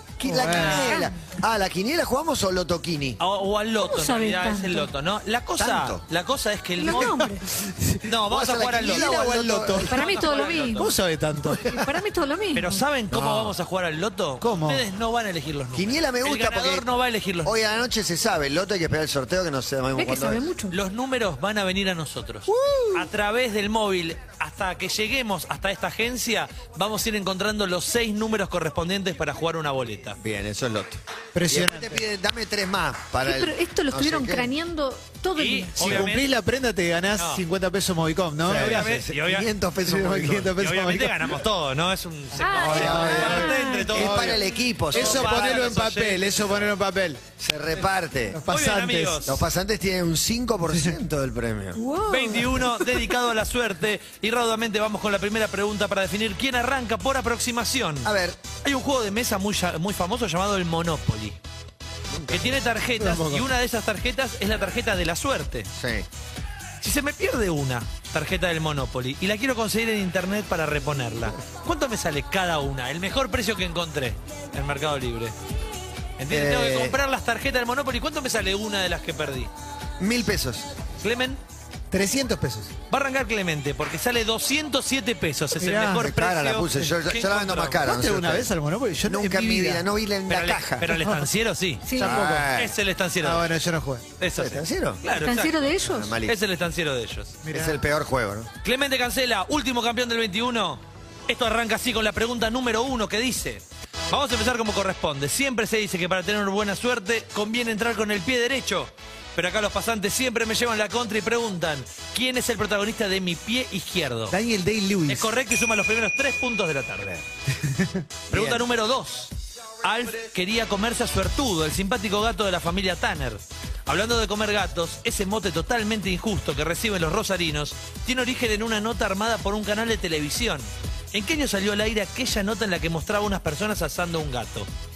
Qui- La Bueno. quiniela. Ah, ¿la quiniela jugamos o Lotoquini? O, o al loto, en ¿Cómo sabés realidad es el tanto? loto, ¿no? La cosa, ¿Tanto? la cosa es que el Los móvil- nombres. No, vamos ¿Vas a a la jugar al loto. quiniela o al loto? Para mí Vamos a todo lo jugar al loto. mismo. ¿Cómo sabe tanto? Para mí todo lo mismo. Pero ¿saben cómo vamos a jugar al loto? ¿Cómo? Ustedes no van a elegir los números. Quiniela me gusta El ganador porque no va a elegir los números. Hoy a la noche se sabe. El loto hay que esperar el sorteo que no sabemos Ve que cuándo sabe es. mucho. Los números van a venir a nosotros. A través del móvil, hasta que lleguemos hasta esta agencia, vamos a ir encontrando los seis números correspondientes para jugar una boleta. Bien, eso es loto. Y Impresionante. después te piden, dame tres más para Sí, el- pero esto lo no sé estuvieron qué. craneando todo el Y- día. Si Obviamente- cumplís la prenda te ganás No. 50 pesos Movicom, ¿no? Sí, obviamente- y obvia- 500 pesos. por el 500 gol. Y pesos obviamente Movicom. ganamos todo, ¿no? Es un se- Ah, se- es parte verdad. entre todos. Es para el equipo. Eso son- para ponelo en los papel, oyentes. eso ponelo en papel. se reparte. Los Muy bien, pasantes. amigos. Los pasantes tienen un 5% del premio. Wow. 21 dedicado a la suerte y raudamente vamos con la primera pregunta para definir quién arranca por aproximación. A ver, Hay un juego de mesa muy, ya- muy famoso llamado el Monopoly, que tiene tarjetas Tampoco. y una de esas tarjetas es la tarjeta de la suerte. sí. Si se me pierde una tarjeta del Monopoly y la quiero conseguir en internet para reponerla, ¿cuánto me sale cada una? El mejor precio que encontré en Mercado Libre. ¿Entiendes? Tengo que Eh. comprar las tarjetas del Monopoly. ¿Cuánto me sale una de las que perdí? Mil pesos. Clemen, 300 pesos. va a arrancar Clemente porque sale 207 pesos. Es el Mirá, mejor qué precio. cara la puse. Yo- yo- que yo la vendo más encontramos. cara. no ¿Fuiste sé una ustedes. vez al Monopoly? Yo Nunca en mi vida, no vi la, en Pero, la le- caja. pero el estanciero sí. Sí. Ah, Es el estanciero. Ah, bueno, yo no jugué. Eso sí. ¿Estanciero? Claro, ¿Estanciero de Ah, ellos? malísimo. exacto. Es el estanciero de ellos. Mirá. Es el peor juego, ¿no? Clemente Cancela, último campeón del 21. Esto arranca así con la pregunta número uno que dice. Vamos a empezar como corresponde. Siempre se dice que para tener buena suerte conviene entrar con el pie derecho. Pero acá los pasantes siempre me llevan la contra y preguntan, ¿quién es el protagonista de mi pie izquierdo? Daniel Day-Lewis. Es correcto y suma los primeros tres puntos de la tarde. Pregunta número dos. Alf quería comerse a Suertudo, el simpático gato de la familia Tanner. Hablando de comer gatos, ese mote totalmente injusto que reciben los rosarinos tiene origen en una nota armada por un canal de televisión. ¿En qué año salió al aire aquella nota en la que mostraba unas personas asando un gato?